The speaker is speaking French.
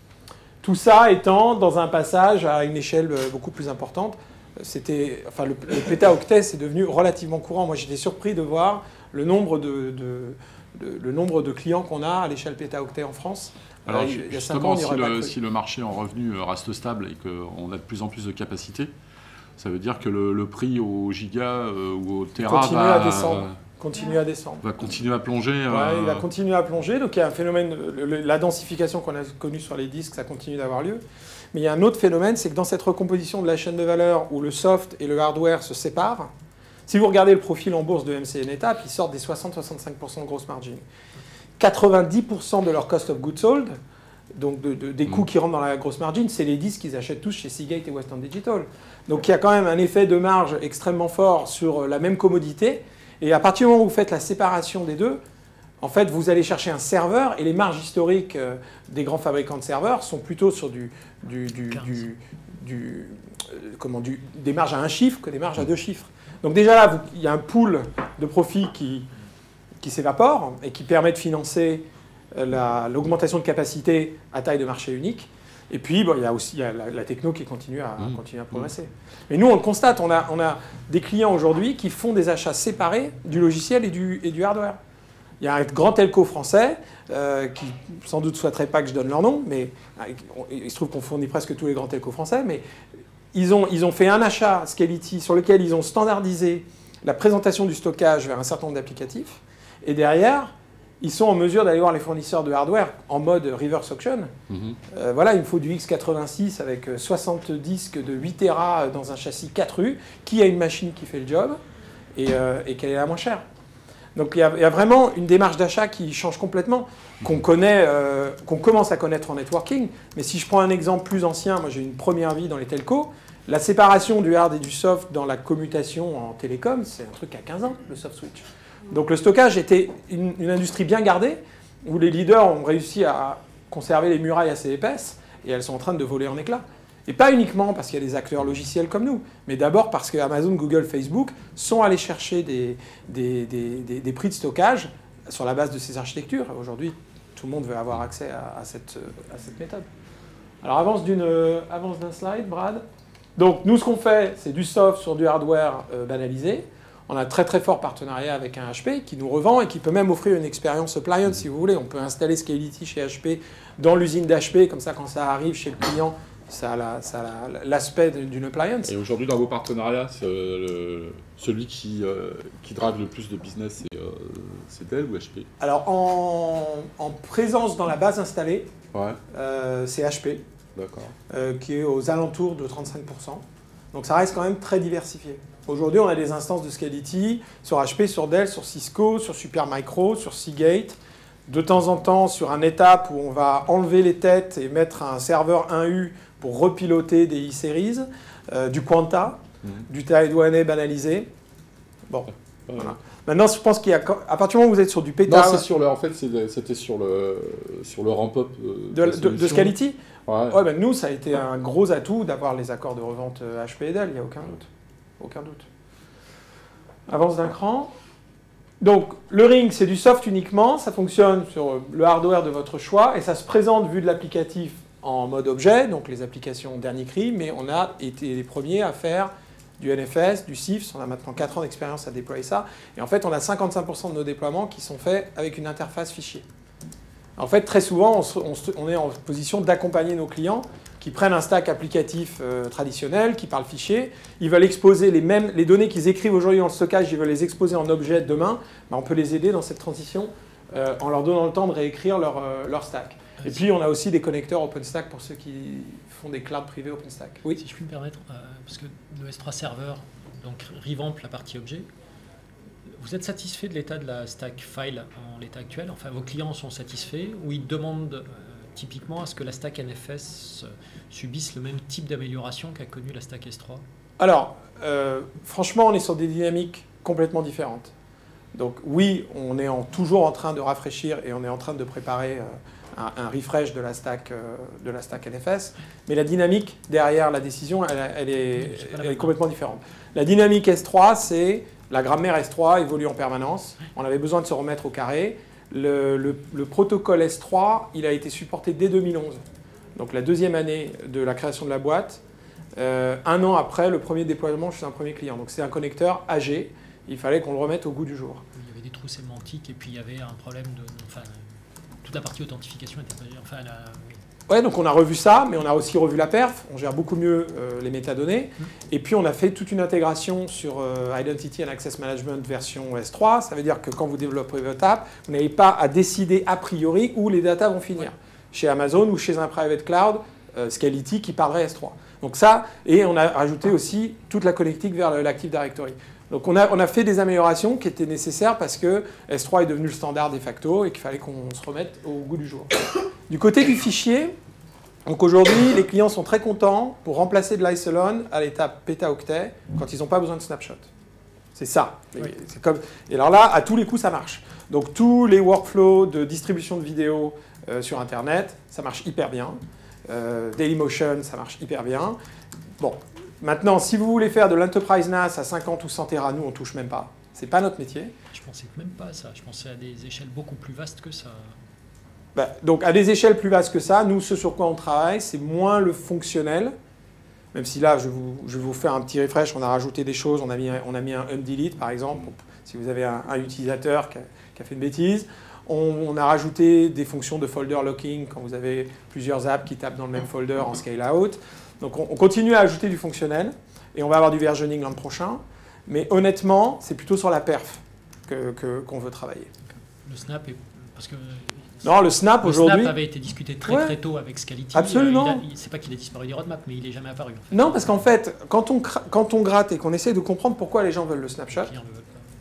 Tout ça étant dans un passage à une échelle euh, beaucoup plus importante. C'était, enfin, le, le pétaoctet c'est devenu relativement courant. Moi, j'étais surpris de voir le nombre de le nombre de clients qu'on a à l'échelle pétaoctet en France. Alors, justement, ans, si, le, si, le, marché en revenu euh, reste stable et qu'on a de plus en plus de capacité, ça veut dire que le, le prix au giga euh, ou au terra continue va, à descendre. Continue à descendre. Va continuer à plonger. Ouais, euh... Il va continuer à plonger. Donc il y a un phénomène, la densification qu'on a connue sur les disques, ça continue d'avoir lieu. Mais il y a un autre phénomène, c'est que dans cette recomposition de la chaîne de valeur où le soft et le hardware se séparent, si vous regardez le profil en bourse de MC Etap, ils sortent des 60-65% de grosse margin. 90% de leur cost of goods sold, donc de, de, des coûts mmh. qui rentrent dans la grosse margin, c'est les disques qu'ils achètent tous chez Seagate et Western Digital. Donc il y a quand même un effet de marge extrêmement fort sur la même commodité. Et à partir du moment où vous faites la séparation des deux, en fait, vous allez chercher un serveur et les marges historiques euh, des grands fabricants de serveurs sont plutôt sur du, du, du, du, du euh, comment, du, des marges à un chiffre que des marges à deux chiffres. Donc déjà là, vous, il y a un pool de profits qui, qui s'évapore et qui permet de financer euh, l'augmentation de capacité à taille de marché unique. Et puis, bon, il y a aussi il y a la, la, techno qui continue à, mmh. continue à progresser. Mmh. Mais nous, on le constate, on a, on a des clients aujourd'hui qui font des achats séparés du logiciel et du, et du hardware. Il y a un grand telco français euh, qui sans doute souhaiterait pas que je donne leur nom, mais il se trouve qu'on fournit presque tous les grands telcos français, mais ils ont, ils ont fait un achat Scality sur lequel ils ont standardisé la présentation du stockage vers un certain nombre d'applicatifs, et derrière, ils sont en mesure d'aller voir les fournisseurs de hardware en mode reverse auction. Mm -hmm. euh, voilà, il me faut du x86 avec 60 disques de 8 Tera dans un châssis 4 U, qui a une machine qui fait le job, et, euh, et quelle est la moins chère? Donc il y, a, vraiment une démarche d'achat qui change complètement, qu'on connaît, euh, qu'on commence à connaître en networking. Mais si je prends un exemple plus ancien, moi j'ai une première vie dans les telcos, la séparation du hard et du soft dans la commutation en télécom, c'est un truc à 15 ans, le soft switch. Donc le stockage était une, industrie bien gardée, où les leaders ont réussi à conserver les murailles assez épaisses, et elles sont en train de voler en éclats. Et pas uniquement parce qu'il y a des acteurs logiciels comme nous, mais d'abord parce que Amazon, Google, Facebook sont allés chercher des, prix de stockage sur la base de ces architectures. Aujourd'hui, tout le monde veut avoir accès à, cette, à cette, méthode. Alors avance d'un slide, Brad. Donc nous, ce qu'on fait, c'est du soft sur du hardware euh, banalisé. On a un très très fort partenariat avec un HP qui nous revend et qui peut même offrir une expérience appliance si vous voulez. On peut installer Scality chez HP dans l'usine d'HP, comme ça quand ça arrive chez le client, ça a l'aspect d'une appliance. Et aujourd'hui, dans vos partenariats, celui qui, euh, qui drive le plus de business, c'est euh, Dell ou HP Alors, en, présence dans la base installée, euh, c'est HP. qui est aux alentours de 35%. Donc ça reste quand même très diversifié. Aujourd'hui, on a des instances de Scality sur HP, sur Dell, sur Cisco, sur Supermicro, sur Seagate. De temps en temps, sur un étape où on va enlever les têtes et mettre un serveur 1U pour repiloter des e-series, euh, du Quanta, mhm. du Taïwanais banalisé. Bon. Maintenant, je pense qu'il y a, à partir du moment où vous êtes sur du pétard... Non, c'est sur le, en fait, c'était sur le, sur le ramp-up euh, de, de, Scality? Ouais. Ben, nous, ça a été un gros atout d'avoir les accords de revente HP euh, et Dell, il n'y a aucun doute. Aucun doute. Avance d'un cran. Donc, le ring, c'est du soft uniquement, ça fonctionne sur le hardware de votre choix, et ça se présente, vu de l'applicatif, en mode objet, donc les applications dernier cri, mais on a été les premiers à faire du NFS, du CIFS, on a maintenant 4 ans d'expérience à déployer ça, et en fait on a 55% de nos déploiements qui sont faits avec une interface fichier. En fait, très souvent, on, est en position d'accompagner nos clients qui prennent un stack applicatif euh, traditionnel, qui parle fichier, ils veulent exposer les mêmes les données qu'ils écrivent aujourd'hui le stockage, ils veulent les exposer en objet demain, ben, on peut les aider dans cette transition euh, en leur donnant le temps de réécrire leur, euh, leur stack. Et puis, on a aussi des connecteurs OpenStack pour ceux qui font des clouds privés OpenStack. Oui. Si je puis me permettre, parce que le S3 Server donc revamp la partie objet. Vous êtes satisfait de l'état de la stack file en l'état actuel? Enfin, vos clients sont satisfaits ou ils demandent typiquement à ce que la stack NFS euh, subisse le même type d'amélioration qu'a connu la stack S3 Alors, franchement, on est sur des dynamiques complètement différentes. Donc oui, on est toujours en train de rafraîchir et on est en train de préparer un, refresh de la, stack, euh, de la stack NFS, mais la dynamique derrière la décision, elle, est, complètement différente. La dynamique S3, c'est la grammaire S3 évolue en permanence. On avait besoin de se remettre au carré. Le, protocole S3, il a été supporté dès 2011, donc la deuxième année de la création de la boîte, euh, un an après le premier déploiement chez un premier client. Donc c'est un connecteur âgé, il fallait qu'on le remette au goût du jour. Il y avait des trous sémantiques et puis il y avait un problème de toute la partie authentification était enfin, Ouais, donc on a revu ça, mais on a aussi revu la perf, on gère beaucoup mieux euh, les métadonnées. Mmh. Et puis on a fait toute une intégration sur euh, Identity and Access Management version S3. Ça veut dire que quand vous développez votre app, vous n'avez pas à décider a priori où les datas vont finir. Chez Amazon ou chez un private cloud, euh, Scality qui parlerait S3. Donc ça, et on a rajouté aussi toute la connectique vers l'Active Directory. Donc on a, on a, fait des améliorations qui étaient nécessaires parce que S3 est devenu le standard de facto et qu'il fallait qu'on se remette au goût du jour. Du côté du fichier, donc aujourd'hui, les clients sont très contents pour remplacer de l'isolon à l'étape pétaoctet quand ils n'ont pas besoin de snapshot. C'est ça. Comme... Et alors là, à tous les coups, ça marche. Donc tous les workflows de distribution de vidéos euh, sur Internet, ça marche hyper bien. Euh, Dailymotion, ça marche hyper bien. Bon, Maintenant, si vous voulez faire de l'enterprise NAS à 50 ou 100 Tera, nous, on touche même pas. C'est pas notre métier. Je pensais même pas à ça. Je pensais à des échelles beaucoup plus vastes que ça. Bah, donc, à des échelles plus vastes que ça, nous, ce sur quoi on travaille, c'est moins le fonctionnel. Même si là, je, vais vous faire un petit refresh, on a rajouté des choses, on a mis, on un undelete, par exemple, si vous avez un, utilisateur qui a, fait une bêtise. On, a rajouté des fonctions de folder locking quand vous avez plusieurs apps qui tapent dans le même folder en scale out. Donc on, continue à ajouter du fonctionnel et on va avoir du versioning l'an prochain. Mais honnêtement, c'est plutôt sur la perf qu'on que, qu'on veut travailler. Le snap est... Parce que non, le Snap aujourd'hui. Le Snap avait été discuté très très tôt avec Scality. Absolument. C'est pas qu'il est disparu des roadmaps, mais il n'est jamais apparu. Non, parce qu'en fait, quand on, quand on gratte et qu'on essaie de comprendre pourquoi les gens veulent le snapshot,